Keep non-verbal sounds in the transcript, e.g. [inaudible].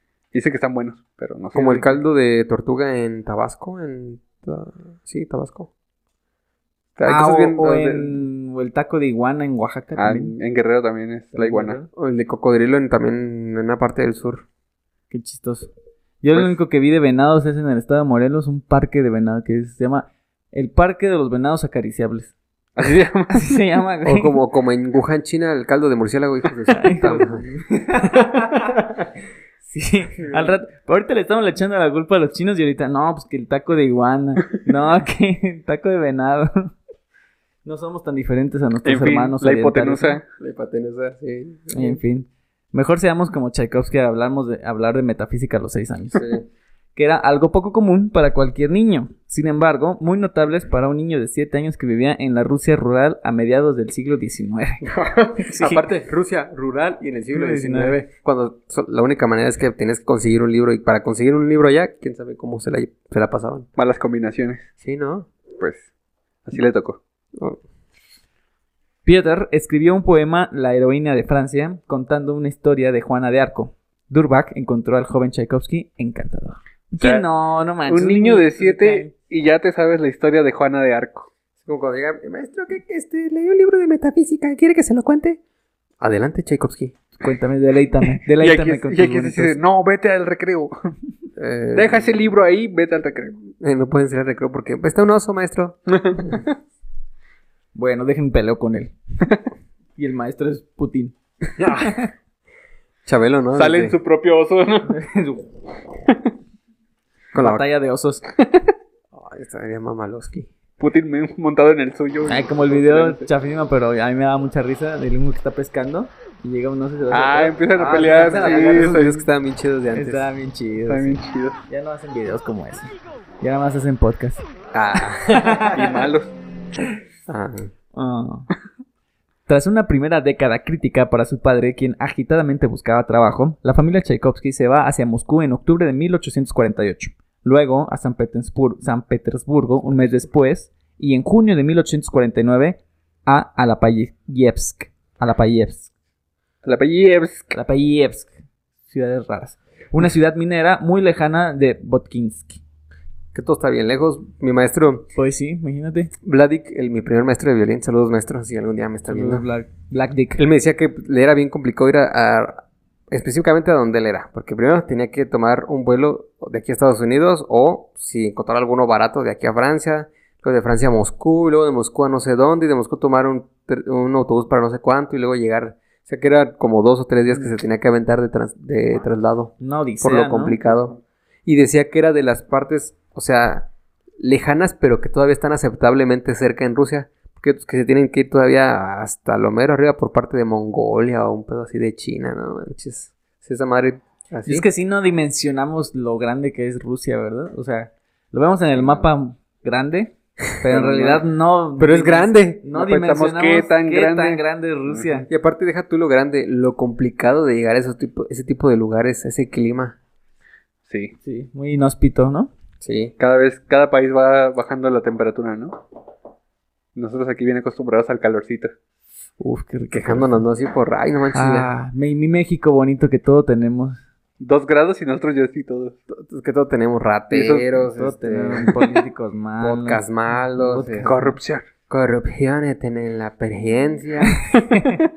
Dice que están buenos, pero no sé. Como el caldo de tortuga en Tabasco, en... Ta- Sí, Tabasco. Hay Ah, cosas o, bien o donde- en, o el taco de iguana en Oaxaca Ah, también. en, en Guerrero también es la iguana. O el de cocodrilo en, también en una parte del sur. Qué chistoso. Yo lo Pues- único que vi de venados es en el estado de Morelos, un parque de venado que se llama el Parque de los Venados Acariciables. [laughs] [laughs] Así se llama. Así se llama, güey. O como, como en Wuhan, China, el caldo de murciélago, hijos de su puta madre. [laughs] Sí, al rato. Ahorita le estamos echando la culpa a los chinos y ahorita, no, pues que el taco de iguana. No, [laughs] que el taco de venado. No somos tan diferentes a nuestros En fin, hermanos. la orientales, hipotenusa. La hipotenusa, sí. ¿no? En fin. Mejor seamos como Tchaikovsky a hablamos de, hablar de metafísica a los seis años. Sí. que era algo poco común para cualquier niño. Sin embargo, muy notables para un niño de 7 años que vivía en la Rusia rural a mediados del siglo XIX. Aparte, Rusia rural y en el siglo Siglo XIX. Cuando so- la única manera es que tenías que conseguir un libro y para conseguir un libro allá, quién sabe cómo se la, se la pasaban. Malas combinaciones. Sí, ¿no? Pues así le tocó. O- Pieter escribió un poema, La heroína de Francia, contando una historia de Juana de Arco. Durbach encontró al joven Tchaikovsky encantador. sea, ¿Qué no, no manches. Un niño de niñito, cae. 7 y ya te sabes la historia de Juana de Arco. Es como cuando digan, maestro, que que, este, leí un libro de metafísica, ¿quiere que se lo cuente? Adelante, Tchaikovsky. Cuéntame, deleítame. [laughs] Y aquí, Deleítame es- con y tus aquí se bonitos- dice, no, vete al [laughs] recreo. Eh, Deja ese libro ahí, vete al recreo. eh, no pueden ser el recreo porque está un oso, maestro. Bueno, dejen peleo con él. [laughs] y el maestro es Putin. Chabelo, Ah, ¿no? Sale en Desde- su propio oso, ¿no? Con la Batalla de osos. Ay, estaría mamalowski. Putin me- montado en el suyo. Ay, como el video chafísima, pero a mí me da mucha risa del uno que está pescando y llega uno se Ah, empiezan a Ah, pelear. se me sí, hacen agarrar esos está bien- videos que estaban bien chidos de antes. Está bien chido. está sí. bien chido. Ya no hacen videos como ese. Ya nada más hacen podcast. Ah, Y malos. ah. Ah. Tras una primera década crítica para su padre, quien agitadamente buscaba trabajo, la familia Tchaikovsky se va hacia Moscú en octubre de 1848. Luego a San Petersburgo, San Petersburgo un mes después y en junio de 1849 a Alapayevsk. Alapayevsk. La Pellevsk. Alapayevsk. Ciudades raras. Una ciudad minera muy lejana de Botkinsk. Que todo está bien lejos. Mi maestro, Pues sí, imagínate. Vladik, el, mi primer maestro de violín. Saludos, maestro, si algún día me está viendo. Black, Black Dick. Él me decía que le era bien complicado ir a, a- específicamente a donde él era, porque primero tenía que tomar un vuelo de aquí a Estados Unidos o si encontraba alguno barato de aquí a Francia, luego de Francia a Moscú, y luego de Moscú a no sé dónde y de Moscú tomar un, tr- un autobús para no sé cuánto y luego llegar. O sea que era como dos o tres días que se tenía que aventar de, trans- de traslado No dice. por lo complicado. Y decía que era de las partes, o sea, lejanas, pero que todavía están aceptablemente cerca en Rusia. Que, pues, que se tienen que ir todavía hasta lo mero arriba por parte de Mongolia o un pedo así de China, no manches. Si esa madre así. Es que sí no dimensionamos lo grande que es Rusia, ¿verdad? O sea, lo vemos en el mapa grande, pero en realidad no. Pero es grande. No No pensamos dimensionamos qué tan grande. es Rusia. Y aparte deja tú lo grande, lo complicado de llegar a esos tipo, ese tipo de lugares, a ese clima. Sí. Sí, muy inhóspito, ¿no? Sí. Cada vez, cada país va bajando la temperatura, ¿no? Nosotros aquí bien acostumbrados al calorcito. Uf, qué rico. Quejándonos, ¿no? Así por, ay, no manches. ya. Ah, mi, mi México bonito que todo tenemos. Dos grados y nosotros ya sí todos. Es que todo tenemos rateros, Todo este, tenemos [laughs] políticos malos. [laughs] podcast malos. Podcast. eh, Corrupción. Corrupciones en la pergencia.